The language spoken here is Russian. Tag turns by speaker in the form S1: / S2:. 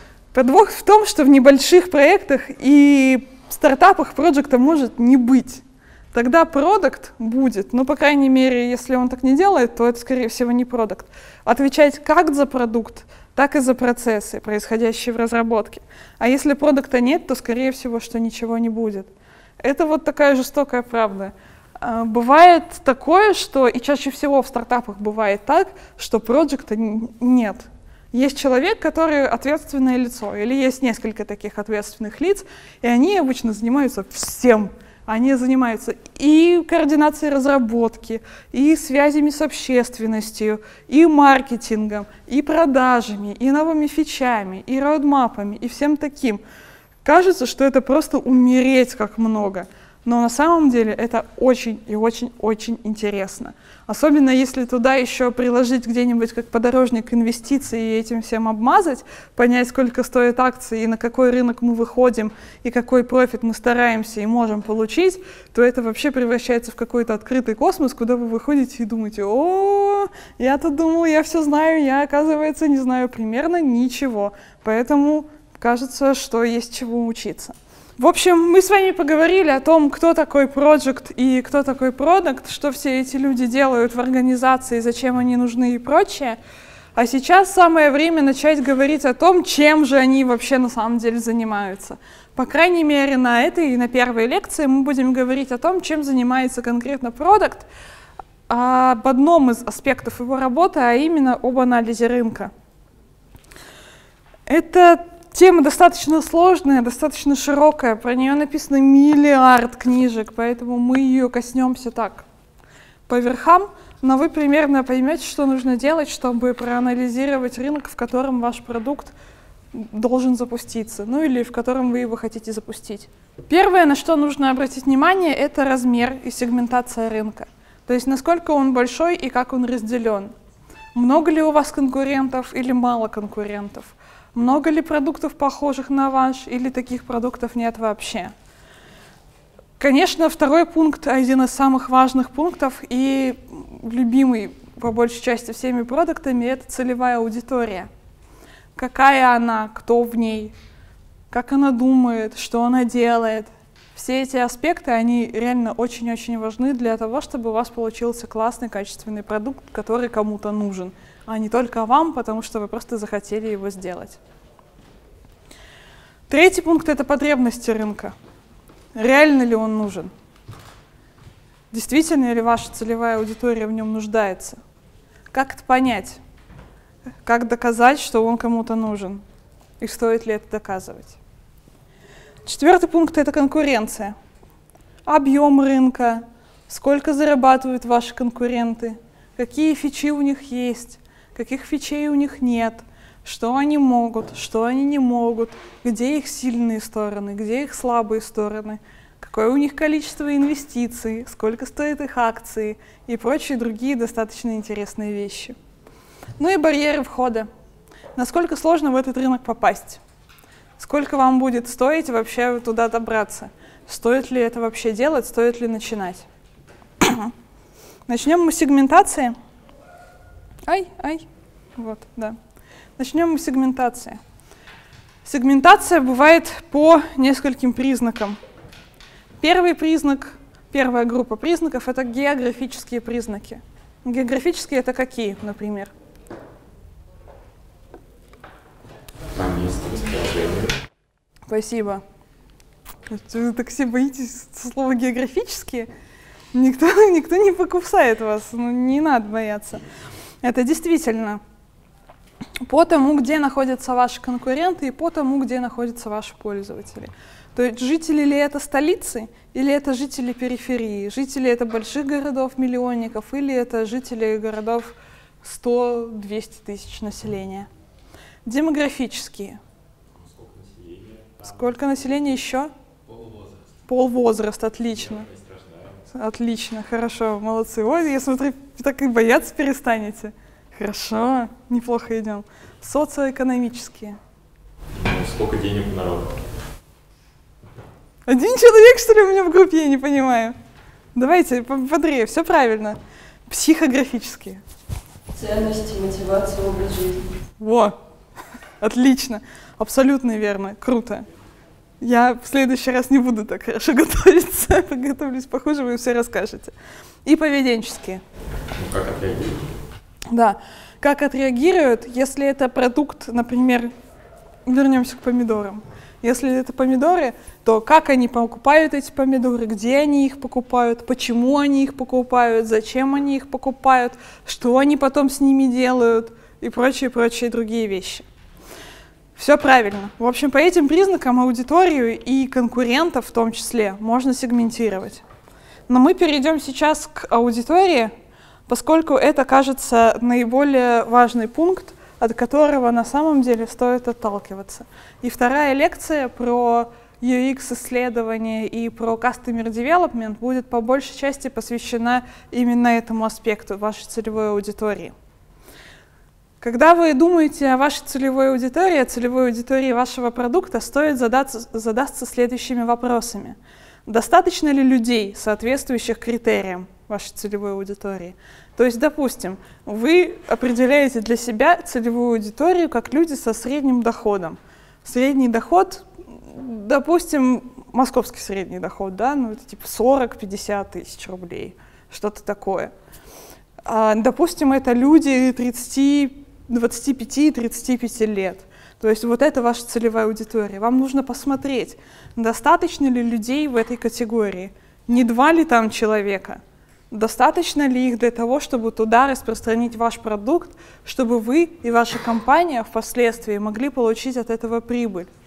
S1: Подвох в том, что в небольших проектах и стартапах проекта может не быть. Тогда продукт будет, ну, по крайней мере, если он так не делает, то это, скорее всего, не продукт. Отвечать как за продукт, так и за процессы, происходящие в разработке. А если продукта нет, то, скорее всего, что ничего не будет. Это вот такая жестокая правда. А, бывает такое, что, и чаще всего в стартапах бывает так, что проекта нет. Есть человек, который ответственное лицо, или есть несколько таких ответственных лиц, и они обычно занимаются всем. Они занимаются и координацией разработки, и связями с общественностью, и маркетингом, и продажами, и новыми фичами, и роудмапами, и всем таким. Кажется, что это просто умереть как много – но на самом деле это очень и очень-очень интересно. Особенно если туда еще приложить где-нибудь как подорожник инвестиций и этим всем обмазать, понять, сколько стоят акции и на какой рынок мы выходим, и какой профит мы стараемся и можем получить, то это вообще превращается в какой-то открытый космос, куда вы выходите и думаете, о, я тут думал, я все знаю, я, оказывается, не знаю примерно ничего. Поэтому кажется, что есть чего учиться. В общем, мы с вами поговорили о том, кто такой проект и кто такой продукт, что все эти люди делают в организации, зачем они нужны и прочее. А сейчас самое время начать говорить о том, чем же они вообще на самом деле занимаются. По крайней мере, на этой и на первой лекции мы будем говорить о том, чем занимается конкретно продукт, об одном из аспектов его работы, а именно об анализе рынка. Это Тема достаточно сложная, достаточно широкая, про нее написано миллиард книжек, поэтому мы ее коснемся так, по верхам, но вы примерно поймете, что нужно делать, чтобы проанализировать рынок, в котором ваш продукт должен запуститься, ну или в котором вы его хотите запустить. Первое, на что нужно обратить внимание, это размер и сегментация рынка. То есть насколько он большой и как он разделен. Много ли у вас конкурентов или мало конкурентов? Много ли продуктов похожих на ваш или таких продуктов нет вообще? Конечно, второй пункт один из самых важных пунктов и любимый по большей части всеми продуктами — это целевая аудитория. Какая она, кто в ней, как она думает, что она делает. Все эти аспекты, они реально очень-очень важны для того, чтобы у вас получился классный, качественный продукт, который кому-то нужен — а не только вам, потому что вы просто захотели его сделать. Третий пункт — это потребности рынка. Реально ли он нужен? Действительно ли ваша целевая аудитория в нем нуждается? Как это понять? Как доказать, что он кому-то нужен? И стоит ли это доказывать? Четвертый пункт — это конкуренция. Объем рынка, сколько зарабатывают ваши конкуренты, какие фичи у них есть, каких фичей у них нет, что они могут, что они не могут, где их сильные стороны, где их слабые стороны, какое у них количество инвестиций, сколько стоят их акции и прочие другие достаточно интересные вещи. Ну и барьеры входа. Насколько сложно в этот рынок попасть? Сколько вам будет стоить вообще туда добраться? Стоит ли это вообще делать, стоит ли начинать? Начнем мы с сегментации. Ай, ай, вот, да. Начнем мы с сегментации. Сегментация бывает по нескольким признакам. Первый признак, первая группа признаков — это географические признаки. Географические — это какие, например? Спасибо. Вы так все боитесь слова географические? Никто, никто не покусает вас, ну, не надо бояться. Это действительно по тому, где находятся ваши конкуренты и по тому, где находятся ваши пользователи. То есть жители ли это столицы или это жители периферии? Жители это больших городов-миллионников или это жители городов 100-200 тысяч населения? Демографические.
S2: Сколько населения
S1: еще?
S2: Полвозраст.
S1: Полвозраст, отлично. Отлично, хорошо, молодцы. Ой, я смотрю, так и бояться перестанете. Хорошо, неплохо идем. Социоэкономические.
S2: Ну, сколько денег у народа?
S1: Один человек, что ли, у меня в группе, я не понимаю. Давайте, бодрее, все правильно. Психографические.
S3: Ценности, мотивация, образ жизни.
S1: Во, отлично, абсолютно верно, круто. Я в следующий раз не буду так хорошо готовиться, подготовлюсь похуже, вы все расскажете. И поведенческие.
S2: Ну, как отреагируют?
S1: Да, как отреагируют, если это продукт, например, вернемся к помидорам. Если это помидоры, то как они покупают эти помидоры, где они их покупают, почему они их покупают, зачем они их покупают, что они потом с ними делают и прочие-прочие другие вещи. Все правильно. В общем, по этим признакам аудиторию и конкурентов в том числе можно сегментировать. Но мы перейдем сейчас к аудитории, поскольку это, кажется, наиболее важный пункт, от которого на самом деле стоит отталкиваться. И вторая лекция про UX-исследование и про Customer Development будет по большей части посвящена именно этому аспекту вашей целевой аудитории. Когда вы думаете о вашей целевой аудитории, о целевой аудитории вашего продукта, стоит задаться, задаться следующими вопросами. Достаточно ли людей, соответствующих критериям вашей целевой аудитории? То есть, допустим, вы определяете для себя целевую аудиторию как люди со средним доходом. Средний доход, допустим, московский средний доход, да, ну это типа 40-50 тысяч рублей, что-то такое. А, допустим, это люди 30 25-35 лет. То есть вот это ваша целевая аудитория. Вам нужно посмотреть, достаточно ли людей в этой категории, не два ли там человека, достаточно ли их для того, чтобы туда распространить ваш продукт, чтобы вы и ваша компания впоследствии могли получить от этого прибыль.